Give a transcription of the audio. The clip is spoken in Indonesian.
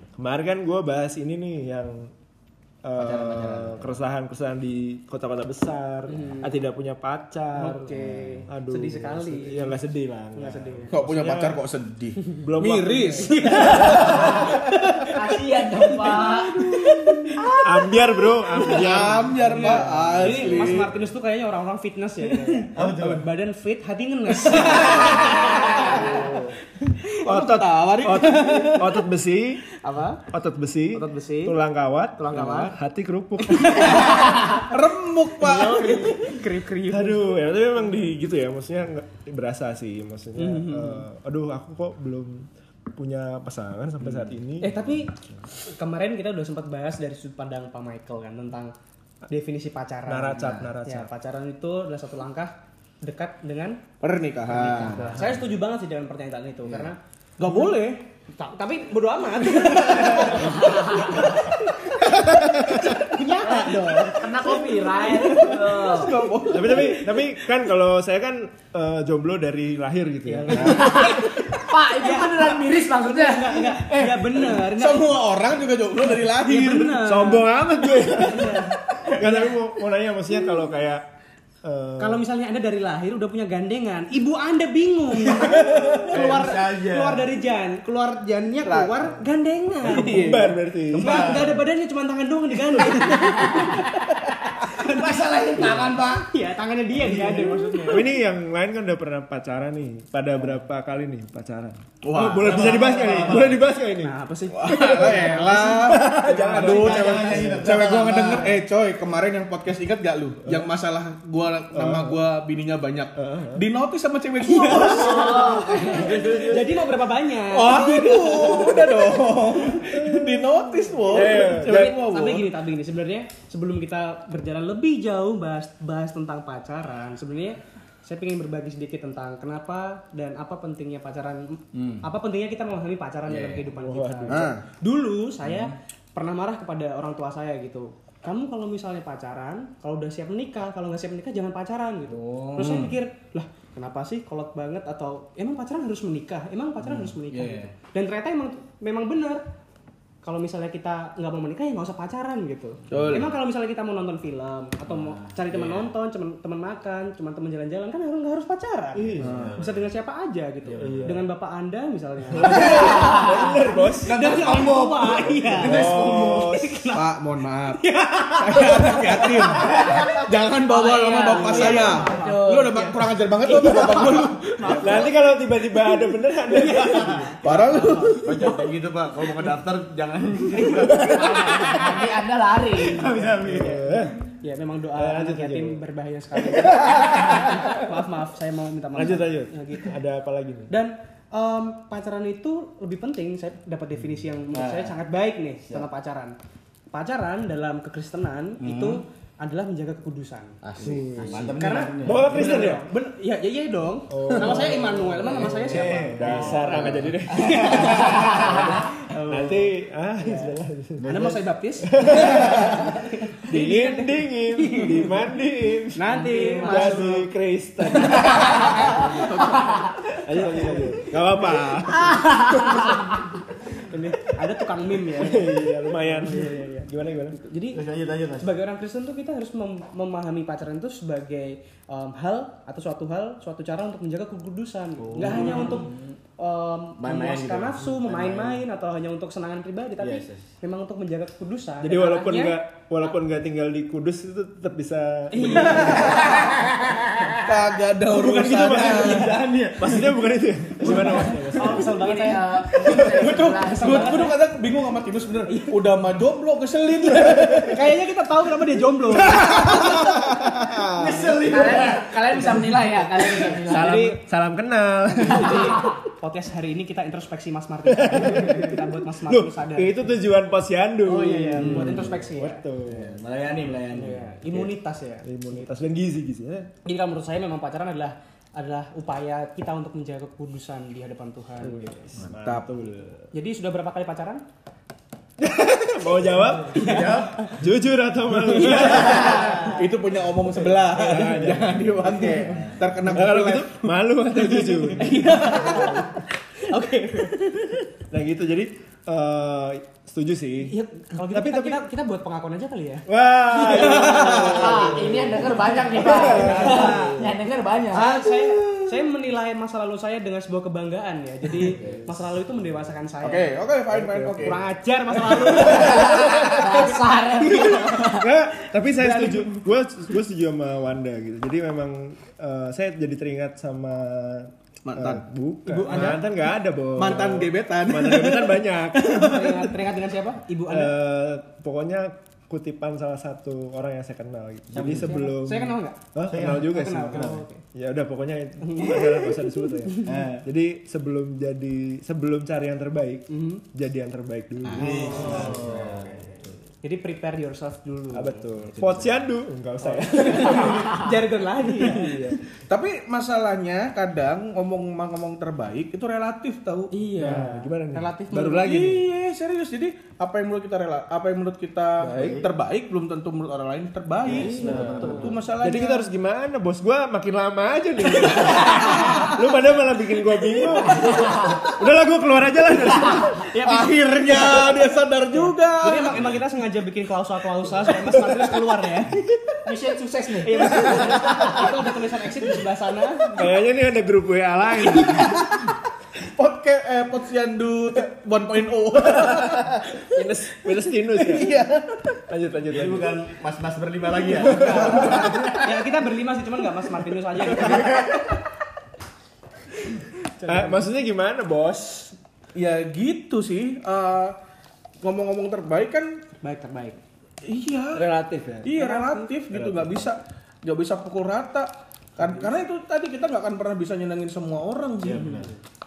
kemarin kan gue bahas ini nih yang eh, keresahan-keresahan di kota-kota besar, ah, tidak punya pacar. Oke. Aduh. Sedih sekali. Ya nggak sedih lah. nggak. sedih. Kok punya pacar kok sedih? Belum Miris. Kasihan dong pak. Ambiar bro, Ya, ambiar. Amjar Pak Jadi asli. Mas Martinus tuh kayaknya orang-orang fitness ya Badan fit, hati ngenes Otot Tawari otot, otot besi, Apa? otot besi, Otot besi. tulang kawat, Tulang kawat. hati kerupuk. Remuk Pak. Kriuk-kriuk aduh, ya tapi memang di gitu ya, maksudnya nggak berasa sih, maksudnya. Mhm. eh, aduh, aku kok belum punya pasangan sampai saat ini. Eh tapi kemarin kita udah sempat bahas dari sudut pandang Pak Michael kan tentang definisi pacaran. Naracat, Nah, naracat. Ya, pacaran itu adalah satu langkah dekat dengan Pernikahan. saya setuju banget sih dengan pernyataan itu karena Gak boleh. Ta- tapi bodo amat. Nyata dong. Kena copyright. Tuh. Gak boleh. Oh, tapi tapi tapi kan kalau saya kan eh, jomblo dari lahir gitu ya. Iya. Pak itu kan beneran miris maksudnya. Enggak, enggak bener. Enggak Semua orang juga jomblo dari lahir. bener. Sombong amat gue. Iya. Gak tapi mau, mau nanya maksudnya kalau kayak eh, Kalau misalnya Anda dari lahir udah punya gandengan, ibu Anda bingung. keluar saja. keluar dari jan, keluar jannya keluar gandengan. Iya, kembar berarti. Nggak, nggak ada badannya, cuma tangan doang digandeng. Masalahin tangan Pak. Iya, tangannya dia yang digandeng maksudnya. Oh, ini yang lain kan udah pernah pacaran nih. Pada berapa kali nih pacaran? Oh, Wah. boleh bisa dibahas nggak nih? Boleh dibahas nggak ini? Nah, apa sih? Elah. Jangan aduh cewek cewek gua ngedenger eh coy kemarin yang podcast ingat gak lu yang masalah gua nama gua bininya banyak di notis sama cewek gua bos. Jadi mau berapa banyak? Waduh, udah dong di notis bos Eh, cewek gua Iya, tapi bos gini, tapi gini sebenarnya sebelum kita berjalan lebih jauh bahas bahas tentang pacaran, sebenarnya saya ingin berbagi sedikit tentang kenapa dan apa pentingnya pacaran, apa pentingnya kita memahami pacaran dalam kehidupan kita. Ah. Dulu saya pernah marah kepada orang tua saya gitu. Kamu kalau misalnya pacaran, kalau udah siap menikah, kalau nggak siap menikah jangan pacaran gitu. Terus saya mikir, lah kenapa sih kolot banget atau emang pacaran harus menikah, emang pacaran harus menikah gitu. Dan ternyata emang memang benar. Kalau misalnya kita nggak mau menikah ya nggak usah pacaran gitu. Betul. Emang kalau misalnya kita mau nonton film atau mau cari teman nonton, cuman teman makan, cuman teman jalan-jalan kan harus nggak harus pacaran. Iya. Bisa dengan siapa aja gitu. Dengan bapak anda misalnya. Bener bos. Dari orang tua, iya. Bos. pak mohon maaf saya anak yatim Iya, jangan bawa nama bapak saya lu udah ba- kurang ajar banget lu sama bapak gua lu Nanti kalau tiba-tiba ada beneran. parah lu Jangan gitu pak, kalau mau daftar jangan Nanti anda lari. gitu. Ya memang Eh, doa anak yatim berbahaya sekali. maaf maaf, saya mau minta maaf. Lanjut lanjut. Ya, gitu. Ada apa lagi nih? Dan em, pacaran itu lebih penting. Saya dapat definisi yang Nah. menurut saya sangat baik nih Ya. tentang pacaran. Pacaran dalam kekristenan Hmm. itu adalah menjaga kekudusan. Asik, mantap Karena Bapak Kristen ya? Oh. Eh, Ben, ya, ya, iya dong. Nama saya Immanuel. Emang nama saya siapa? Nah, Dasar ah, nggak jadi deh. Nanti ah sudahlah. Anda mau saya baptis? Dingin dingin dimandiin. Nanti Jadi masuk. Kristen. Ayo lanjut lanjut. Gak apa-apa. Ini ada tukang meme ya. Iya lumayan. Gimana gimana? Jadi Lanjut lanjut mas sebagai orang Kristen tuh kita harus mem- memahami pacaran itu sebagai um, hal atau suatu hal, suatu cara untuk menjaga kekudusan. Nggak hanya untuk em, Oh. Main-main memuaskan gitu. nafsu, memain-main atau hanya untuk kesenangan pribadi, tapi Yes, yes. memang untuk menjaga kekudusan. Jadi Dan walaupun arahnya- nggak walaupun nggak tinggal di Kudus itu tetap bisa. Iya. Kagak ada urusan. gitu, Maksudnya, Iya, maksudnya bukan itu. ya? Gimana maksudnya? Oh, kesel banget saya. Gue tuh, gue gue tuh kadang bingung sama Iya. Timus bener. Udah mah jomblo keselin. Kayaknya kita tahu kenapa dia jomblo. Ngeselin. Kalian, kalian bisa menilai ya, kalian bisa menilai. Jadi- salam kenal. Jadi podcast hari ini kita introspeksi Mas Martin. kita buat Mas Loh, Martin sadar. itu tujuan posyandu. Oh iya iya, Hmm. buat introspeksi ya. Betul. Iya. Iya, Melayani, melayani. Iya, Imunitas ya. Imunitas dan gizi-gizi. ya. Jadi kalau menurut saya memang pacaran adalah adalah upaya kita untuk menjaga kekudusan di hadapan Tuhan. Oh, Mantap. Jadi sudah berapa kali pacaran? Mau jawab? Jujur atau malu? Itu punya omong sebelah. Jangan dipakai. Ntar Nah, kena kalau gitu komplain. malu atau jujur? Oke. Nah gitu jadi eh, setuju sih. Iya, kalau gitu Tapi- kita, tapi- kita kita buat pengakuan aja kali ya. Wah. Ah, ini yang denger banyak nih, Pak. Yang denger iya. banyak. Ah, saya saya menilai masa lalu saya dengan sebuah kebanggaan ya. Jadi masa lalu itu mendewasakan saya. Oke, oke, fine, fine, oke. Kurang ajar masa lalu. Dasar. Nggak, tapi saya setuju. Gue gue setuju sama Wanda gitu. Jadi memang eh, saya jadi teringat sama Mantan. eh, bukan. Ibu Anda? mantan nggak ada, Bo. Mantan gebetan. Mantan gebetan banyak. teringat, teringat dengan siapa? Ibu Anda. Eh, pokoknya kutipan salah satu orang yang saya kenal gitu. Jadi sebelum Saya kenal nggak? Hah, kenal juga sih. kenal, kenal, Nah, oke. Ya udah pokoknya itu pacaran nggak usah disebut lah ya. Nah, jadi sebelum jadi sebelum cari yang terbaik, Mhm. jadi yang terbaik dulu. Ah. Jadi prepare yourself dulu. Ah, betul. Posyandu enggak usah ya. Oh, Jargon lagi ya. Iya. Tapi masalahnya kadang ngomong ngomong terbaik itu relatif tahu. Nah, iya. gimana nih? Relatif Baru menurut- lagi nih. Iya, serius. Jadi apa yang menurut kita rela, apa yang menurut kita terbaik belum tentu menurut orang lain terbaik. Nah, Itu masalahnya. Jadi kita harus gimana? Bos gua makin lama aja nih. Lu pada malah bikin gua bingung. Udahlah gua keluar aja lah. dari sini. Ya, akhirnya dia sadar juga. Jadi emang, emang kita sengaja bikin klausa-klausa supaya Mas Martinus keluar ya. Mission sukses nih. Iya, Mas. Itu ada tulisan exit di sebelah sana. Kayaknya nih ada grup WA lain. Podcast eh Posyandu 1.0. Minus minus minus ya. Iya. Lanjut lanjut. Jadi lanjut. bukan mas-mas berlima lagi ya? Ya kita berlima sih, cuman nggak Mas Martinus aja. Eh, maksudnya gimana, Bos? Ya gitu sih. Eh, ngomong-ngomong terbaik kan Baik terbaik. iya. Relatif ya. Iya relatif gitu nggak bisa nggak bisa pukul rata. Kan, karena itu tadi kita nggak akan pernah bisa nyenengin semua orang Iya, sih.